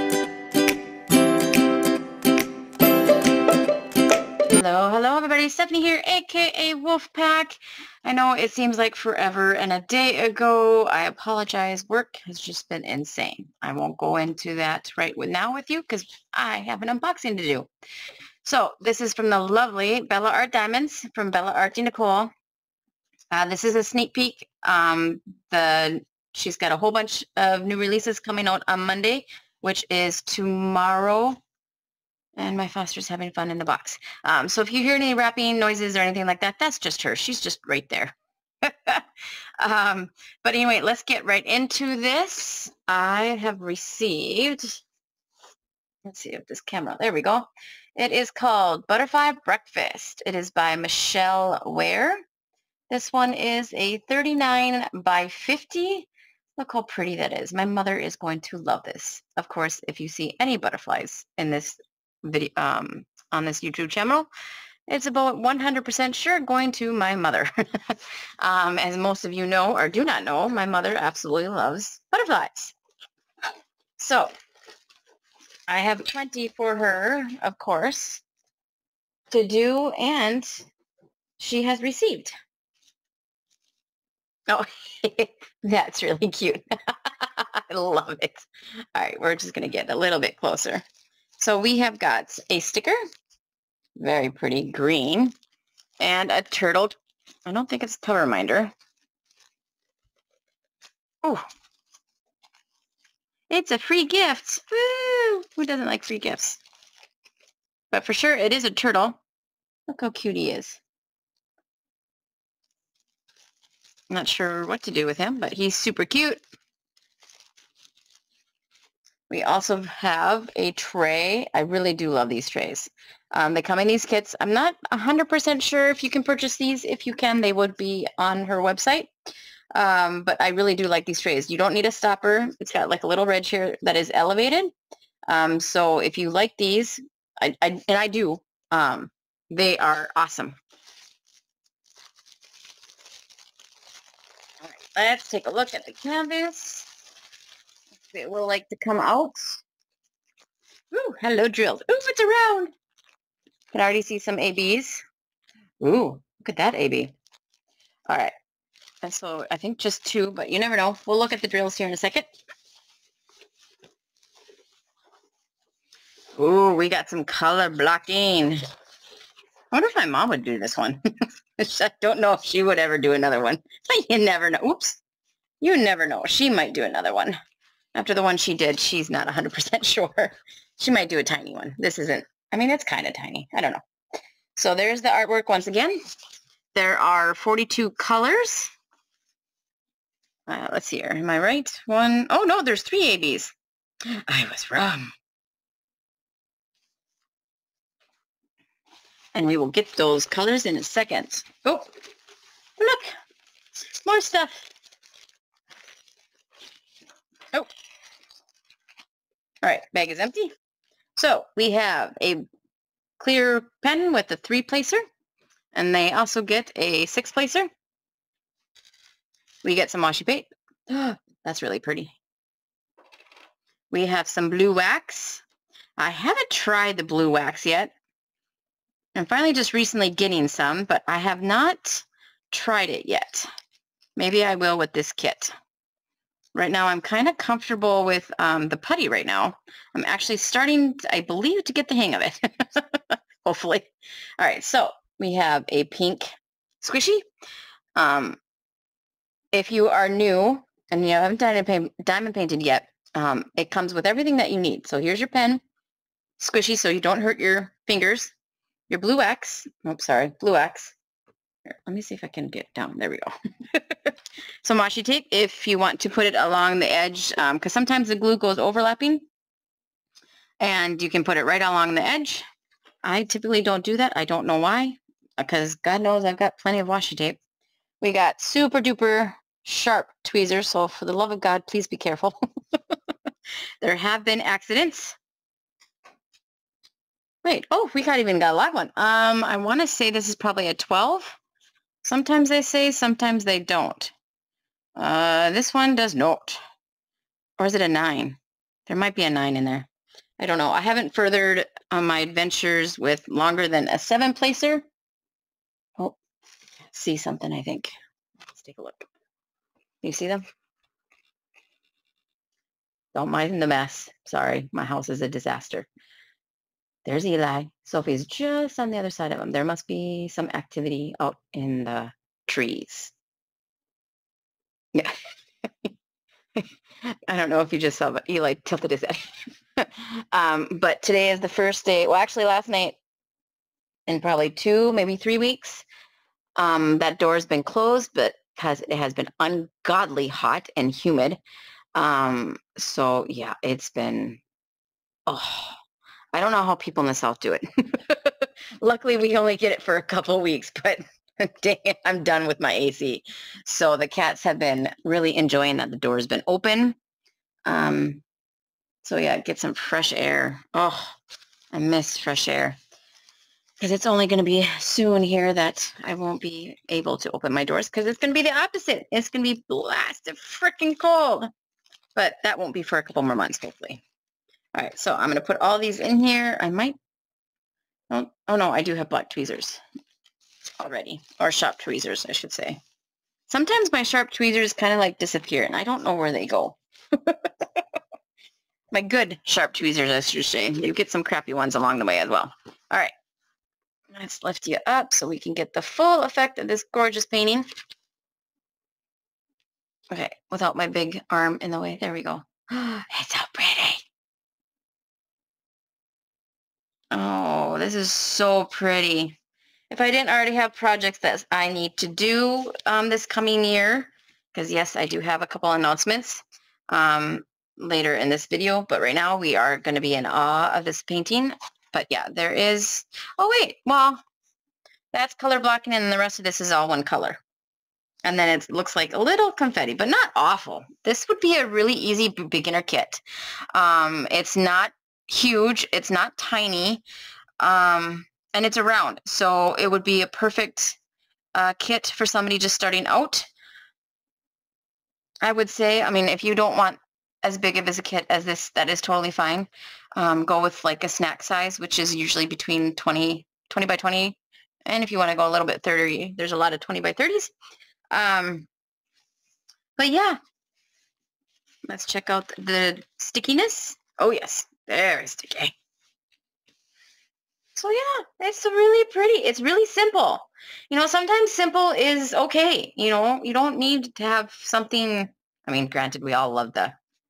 hello everybody, Stephanie here, aka Wolfpack. I know it seems like forever and a day ago. I apologize, work has just been insane. I won't go into that right now with you because I have an unboxing to do. So this is from the lovely Bella Art Diamonds from Bella Art Nicole. Uh, this is a sneak peek. Um, the She's got a whole bunch of new releases coming out on Monday, which is tomorrow and my foster's having fun in the box. Um, so if you hear any rapping noises or anything like that, that's just her. She's just right there. um, but anyway, let's get right into this. I have received, let's see if this camera, there we go. It is called Butterfly Breakfast. It is by Michelle Ware. This one is a 39 by 50. Look how pretty that is. My mother is going to love this. Of course, if you see any butterflies in this video um, on this YouTube channel. It's about 100% sure going to my mother. um, as most of you know or do not know, my mother absolutely loves butterflies. So I have plenty for her, of course, to do, and she has received. Oh, that's really cute. I love it. All right, we're just going to get a little bit closer. So we have got a sticker, very pretty green, and a turtle. I don't think it's a reminder. Oh, it's a free gift. Woo! Who doesn't like free gifts? But for sure, it is a turtle. Look how cute he is. I'm not sure what to do with him, but he's super cute. We also have a tray. I really do love these trays. Um, they come in these kits. I'm not 100% sure if you can purchase these. If you can, they would be on her website. Um, but I really do like these trays. You don't need a stopper. It's got like a little ridge here that is elevated. Um, so if you like these, I, I, and I do, um, they are awesome. All right, let's take a look at the canvas it will like to come out. Ooh, hello drilled. Ooh, it's around. Can already see some ABs. Ooh, look at that AB. All right. And so I think just two, but you never know. We'll look at the drills here in a second. Ooh, we got some color blocking. I wonder if my mom would do this one. I don't know if she would ever do another one. You never know. Oops. You never know. She might do another one. After the one she did, she's not 100% sure. She might do a tiny one. This isn't, I mean, it's kind of tiny. I don't know. So there's the artwork once again. There are 42 colors. Uh, let's see here. Am I right? One, oh no, there's three ABs. I was wrong. And we will get those colors in a second. Oh, look, more stuff. Oh, all right, bag is empty. So we have a clear pen with a three placer, and they also get a six placer. We get some washi paint. Ah, that's really pretty. We have some blue wax. I haven't tried the blue wax yet. I'm finally just recently getting some, but I have not tried it yet. Maybe I will with this kit. Right now, I'm kind of comfortable with um, the putty right now. I'm actually starting, I believe, to get the hang of it. Hopefully. All right, so we have a pink squishy. Um, if you are new and you haven't diamond, diamond painted yet, um, it comes with everything that you need. So here's your pen, squishy so you don't hurt your fingers, your blue wax, oops, sorry, blue wax, here, let me see if I can get down. There we go. Some washi tape if you want to put it along the edge because um, sometimes the glue goes overlapping and you can put it right along the edge. I typically don't do that. I don't know why because God knows I've got plenty of washi tape. We got super duper sharp tweezers so for the love of God please be careful. there have been accidents. Wait, oh, we got even got a live one. Um, I want to say this is probably a 12. Sometimes they say, sometimes they don't. Uh, this one does not. Or is it a nine? There might be a nine in there. I don't know. I haven't furthered on my adventures with longer than a seven placer. Oh, see something, I think. Let's take a look. You see them? Don't mind the mess. Sorry, my house is a disaster. There's Eli. Sophie's just on the other side of him. There must be some activity out in the trees. Yeah. I don't know if you just saw, but Eli tilted his head. um, but today is the first day. Well, actually, last night, in probably two, maybe three weeks, um, that door has been closed, but because it has been ungodly hot and humid. Um, so yeah, it's been. Oh, I don't know how people in the South do it. Luckily, we only get it for a couple weeks, but dang it, I'm done with my AC. So the cats have been really enjoying that the door's been open. Um, so yeah, get some fresh air. Oh, I miss fresh air. Because it's only going to be soon here that I won't be able to open my doors because it's going to be the opposite. It's going to be blasted freaking cold. But that won't be for a couple more months, hopefully. All right, so I'm going to put all these in here. I might, oh, oh no, I do have black tweezers already, or sharp tweezers, I should say. Sometimes my sharp tweezers kind of like disappear, and I don't know where they go. my good sharp tweezers, I should say. You get some crappy ones along the way as well. All right, let's lift you up so we can get the full effect of this gorgeous painting. Okay, without my big arm in the way. There we go. it's so pretty. Oh, this is so pretty if I didn't already have projects that I need to do um, this coming year, because yes, I do have a couple announcements um, later in this video, but right now we are going to be in awe of this painting. But yeah, there is, oh wait, well, that's color blocking and the rest of this is all one color. And then it looks like a little confetti, but not awful. This would be a really easy beginner kit. Um, it's not huge. It's not tiny. Um, and it's around. So it would be a perfect uh, kit for somebody just starting out. I would say, I mean, if you don't want as big of as a kit as this, that is totally fine. Um, go with like a snack size, which is usually between 20, 20 by 20. And if you want to go a little bit 30, there's a lot of 20 by 30s. Um, but yeah, let's check out the stickiness. Oh yes, very sticky. So yeah, it's really pretty. It's really simple. You know, sometimes simple is okay. You know, you don't need to have something. I mean, granted, we all love the,